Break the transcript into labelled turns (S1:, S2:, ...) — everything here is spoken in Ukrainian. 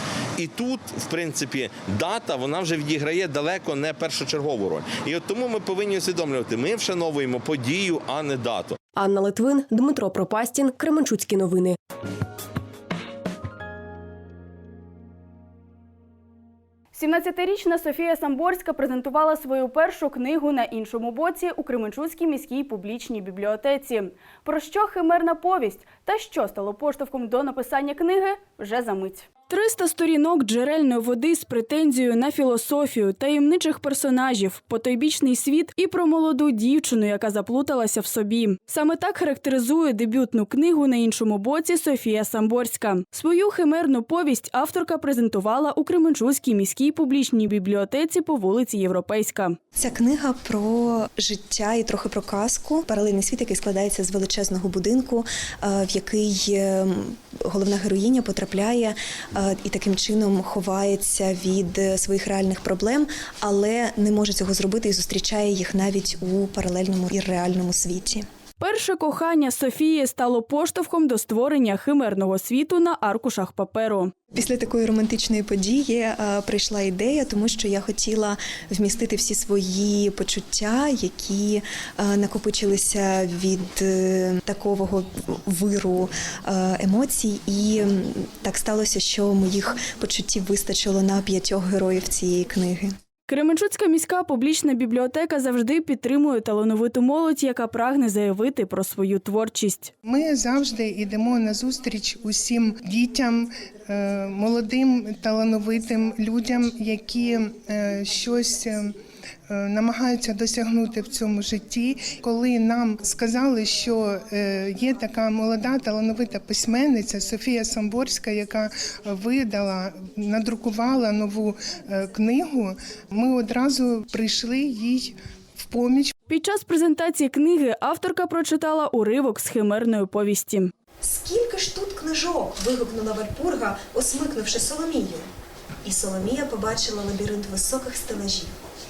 S1: І тут, в принципі, дата вона вже відіграє далеко не першочергову роль. І от тому ми повинні усвідомлювати, ми вшановуємо подію, а не дату.
S2: Анна Литвин, Дмитро Пропастін, Кременчуцькі новини.
S3: – 17-річна Софія Самборська презентувала свою першу книгу на іншому боці у Кременчуцькій міській публічній бібліотеці. Про що химерна повість та що стало поштовхом до написання книги вже за мить. 300 сторінок джерельної води з претензією на філософію, таємничих персонажів, потойбічний світ і про молоду дівчину, яка заплуталася в собі. Саме так характеризує дебютну книгу на іншому боці Софія Самборська. Свою химерну повість авторка презентувала у Кременчуцькій міській публічній бібліотеці по вулиці Європейська.
S4: Ця книга про життя і трохи про казку. Паралельний світ, який складається з величезного будинку, е, який е, головна героїня потрапляє е, і таким чином ховається від е, своїх реальних проблем, але не може цього зробити і зустрічає їх навіть у паралельному і реальному світі.
S3: Перше кохання Софії стало поштовхом до створення химерного світу на аркушах паперу.
S4: Після такої романтичної події е, прийшла ідея, тому що я хотіла вмістити всі свої почуття, які е, накопичилися від е, такого виру емоцій. І так сталося, що моїх почуттів вистачило на п'ятьох героїв цієї книги.
S3: Кременчуцька міська публічна бібліотека завжди підтримує талановиту молодь, яка прагне заявити про свою творчість.
S5: Ми завжди йдемо на зустріч усім дітям, е, молодим талановитим людям, які е, щось. Е, Намагаються досягнути в цьому житті. Коли нам сказали, що е, є така молода талановита письменниця Софія Самборська, яка видала, надрукувала нову е, книгу, ми одразу прийшли їй в поміч.
S3: Під час презентації книги авторка прочитала уривок з химерної повісті.
S4: Скільки ж тут книжок? вигукнула Вальпурга, осмикнувши Соломію. І Соломія побачила лабіринт високих стелажів.